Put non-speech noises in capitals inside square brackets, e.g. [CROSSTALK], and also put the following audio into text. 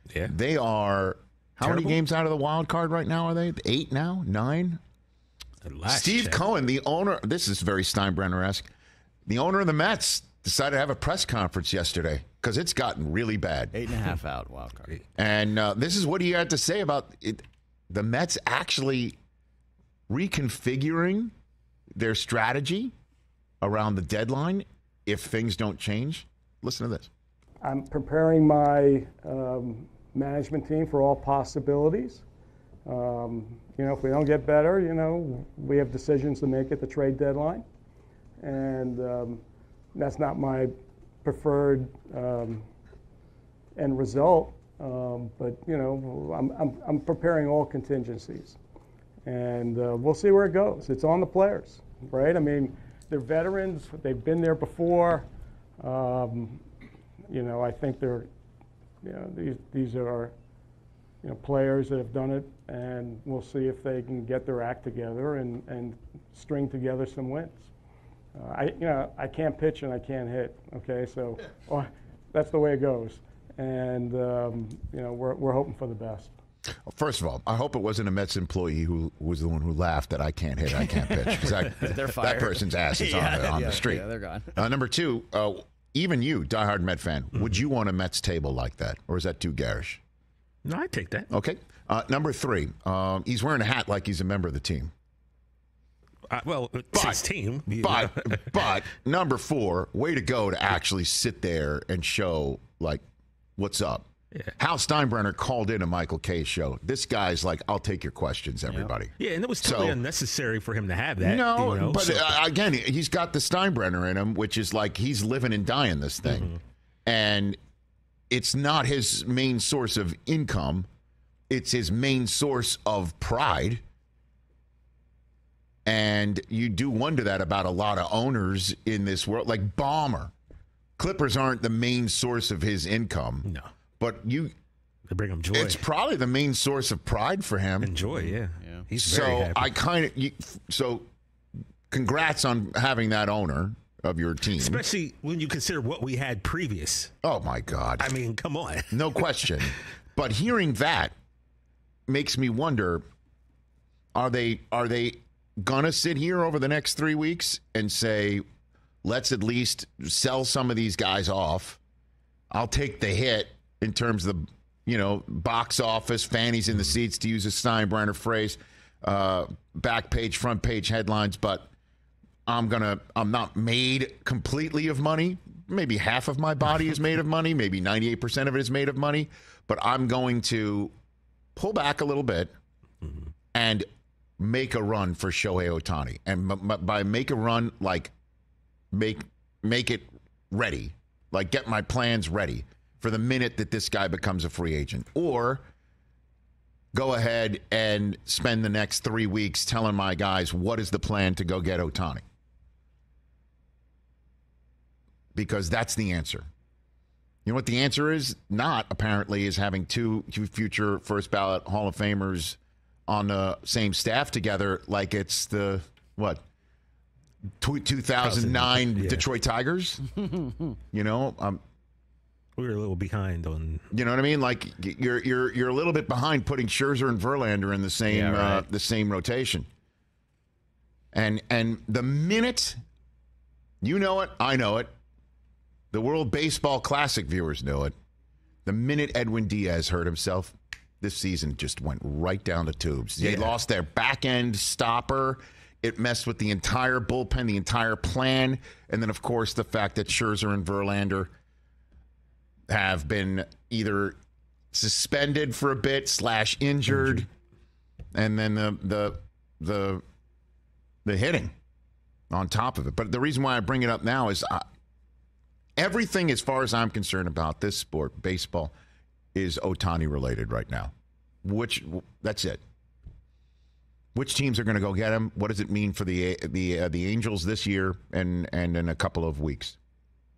Yeah. They are how Terrible. many games out of the wild card right now? Are they eight now? Nine? Last Steve check. Cohen, the owner. This is very Steinbrenner esque. The owner of the Mets decided to have a press conference yesterday because it's gotten really bad. Eight and a half out wild card. [LAUGHS] And uh, this is what he had to say about it. The Mets actually reconfiguring their strategy around the deadline if things don't change. Listen to this. I'm preparing my um, management team for all possibilities. Um, you know, if we don't get better, you know, we have decisions to make at the trade deadline, and um, that's not my preferred um, end result. Um, but you know, I'm, I'm, I'm preparing all contingencies, and uh, we'll see where it goes. It's on the players, right? I mean, they're veterans; they've been there before. Um, you know, I think they're, you know, these, these are, you know, players that have done it, and we'll see if they can get their act together and, and string together some wins. Uh, I, you know, I can't pitch and I can't hit. Okay, so well, that's the way it goes, and um, you know, we're, we're hoping for the best. First of all, I hope it wasn't a Mets employee who was the one who laughed that I can't hit, I can't pitch. 'cause [LAUGHS] that, that person's ass is on, the, on yeah, the street. yeah, they're gone. Uh, number two, uh, even you, diehard Met fan, Mm-hmm. would you want a Mets table like that? Or is that too garish? No, I take that. Okay. Uh, number three, um, he's wearing a hat like he's a member of the team. Uh, well, it's his team. But [LAUGHS] but number four, way to go to actually sit there and show like what's up. Yeah. Hal Steinbrenner called in a Michael Kay show. This guy's like, I'll take your questions, everybody. yeah, and it was totally So- unnecessary for him to have that. No, you know, but so- uh, again, he's got the Steinbrenner in him, which is like he's living and dying this thing, Mm-hmm. and it's not his main source of income; it's his main source of pride. And you do wonder that about a lot of owners in this world, like Ballmer. Clippers aren't the main source of his income, no, but you. they bring him joy It's probably the main source of pride for him. and joy. Yeah, he's very So happy. I kind of so congrats on having that owner of your team. especially when you consider what we had previous. oh my god. I mean, come on. [LAUGHS] no question. but hearing that makes me wonder are they are they going to sit here over the next 3 weeks and say let's at least sell some of these guys off. I'll take the hit in terms of the you know box office, fannies in the seats to use a Steinbrenner phrase, uh, back page, front page headlines, but I'm gonna I'm not made completely of money. Maybe half of my body is made of money. Maybe 98% of it is made of money. But I'm going to pull back a little bit and make a run for Shohei Ohtani. And m- m- by make a run, like make make it ready, like get my plans ready for the minute that this guy becomes a free agent, or go ahead and spend the next three weeks telling my guys what is the plan to go get Ohtani. Because that's the answer. You know what the answer is? Not apparently is having two future first ballot Hall of Famers on the same staff together, like it's the what 2009 Yeah. Detroit Tigers. [LAUGHS] you know, um, We were a little behind on. you know what I mean? Like you're you're you're a little bit behind putting Scherzer and Verlander in the same Yeah, uh, the same rotation. And and the minute you know it, I know it. The World Baseball Classic viewers know it. The minute Edwin Diaz hurt himself, this season just went right down the tubes. They Yeah. lost their back end stopper. It messed with the entire bullpen, the entire plan, and then of course the fact that Scherzer and Verlander have been either suspended for a bit slash injured, and then the the the the hitting on top of it. But the reason why I bring it up now is I, everything, as far as I'm concerned about this sport, baseball, is Ohtani related right now. Which that's it. Which teams are going to go get him? What does it mean for the the uh, the Angels this year and and in a couple of weeks?